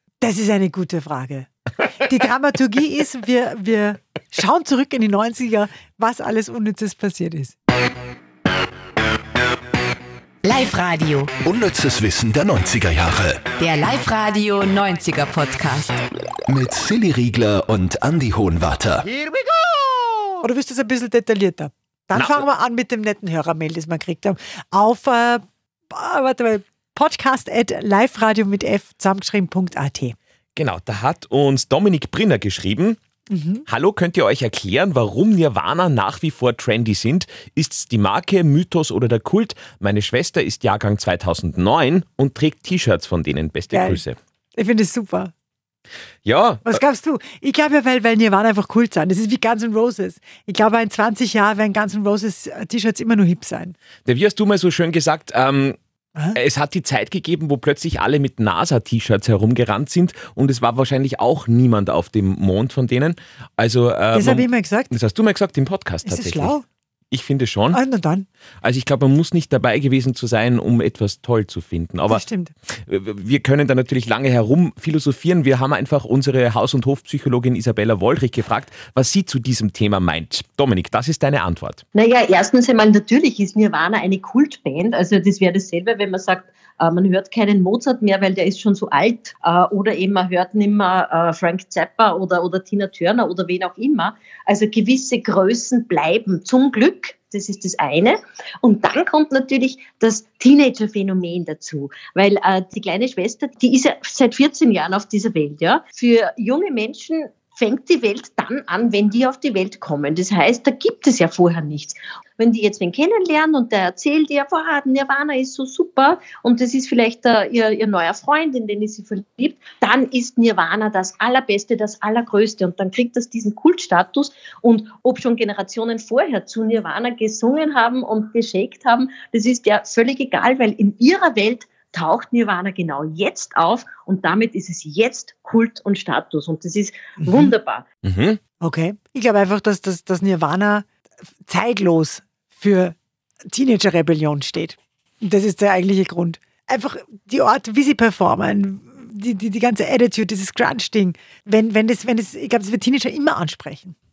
Das ist eine gute Frage. Die Dramaturgie ist, wir, wir schauen zurück in die 90er, was alles Unnützes passiert ist. Live-Radio, Unnützes Wissen der 90er Jahre. der Live-Radio 90er Podcast. Mit Silly Riegler und Andy Hohenwarter. Oder willst du es ein bisschen detaillierter? Dann fangen wir an mit dem netten Hörermail, das wir gekriegt haben. Auf äh, warte mal, podcast at liveradio mit f zusammengeschrieben.at. Genau, da hat uns Dominik Brinner geschrieben. Mhm. Hallo, könnt ihr euch erklären, warum Nirvana nach wie vor trendy sind? Ist's die Marke, Mythos oder der Kult? Meine Schwester ist Jahrgang 2009 und trägt T-Shirts von denen. Beste Geil. Grüße. Ich finde es super. Ja, Was glaubst du? Ich glaube ja, weil, weil Nirvana einfach cool sind. Das ist wie Guns N' Roses. Ich glaube, in 20 Jahren werden Guns N' Roses äh, T-Shirts immer nur hip sein. äh, wie hast du mal so schön gesagt, ähm, Hä? es hat die Zeit gegeben, wo plötzlich alle mit NASA-T-Shirts herumgerannt sind und es war wahrscheinlich auch niemand auf dem Mond von denen. Also, äh, Das habe ich man, immer gesagt. das hast du mal gesagt im Podcast Ist das tatsächlich. schlau? Ich finde schon. Ah, na dann, Also ich glaube, man muss nicht dabei gewesen zu sein, um etwas toll zu finden. Aber das stimmt. wir können da natürlich lange herum philosophieren. Wir haben einfach unsere Haus- und Hofpsychologin Isabella Wollrich gefragt, was sie zu diesem Thema meint. Dominik, das ist deine Antwort. Naja, erstens einmal, natürlich ist Nirvana eine Kultband. Also das wäre dasselbe, wenn man sagt, äh, man hört keinen Mozart mehr, weil der ist schon so alt. Äh, Oder eben man hört nicht mehr äh, Frank Zappa oder, oder Tina Turner oder wen auch immer. Also gewisse Größen bleiben zum Glück. Das ist das eine. Und dann kommt natürlich das Teenager-Phänomen dazu. Weil äh, die kleine Schwester, die ist ja seit 14 Jahren auf dieser Welt. Ja? Für junge Menschen fängt die Welt dann an, wenn die auf die Welt kommen. Das heißt, da gibt es ja vorher nichts. Wenn die jetzt wen kennenlernen und der erzählt ihr, boah, Nirvana ist so super und das ist vielleicht äh, ihr, ihr neuer Freund, in den ist sie verliebt, dann ist Nirvana das Allerbeste, das Allergrößte und dann kriegt das diesen Kultstatus und ob schon Generationen vorher zu Nirvana gesungen haben und geschäkt haben, das ist ja völlig egal, weil in ihrer Welt taucht Nirvana genau jetzt auf und damit ist es jetzt Kult und Status und das ist wunderbar. Mhm. Okay. Ich glaube einfach, dass, dass, dass Nirvana zeitlos für Teenager-Rebellion steht. Und Das ist der eigentliche Grund. Einfach die Art, wie sie performen, die, die, die ganze Attitude, dieses Grunge-Ding. Wenn, wenn das, wenn das, ich glaube, das wird Teenager immer ansprechen.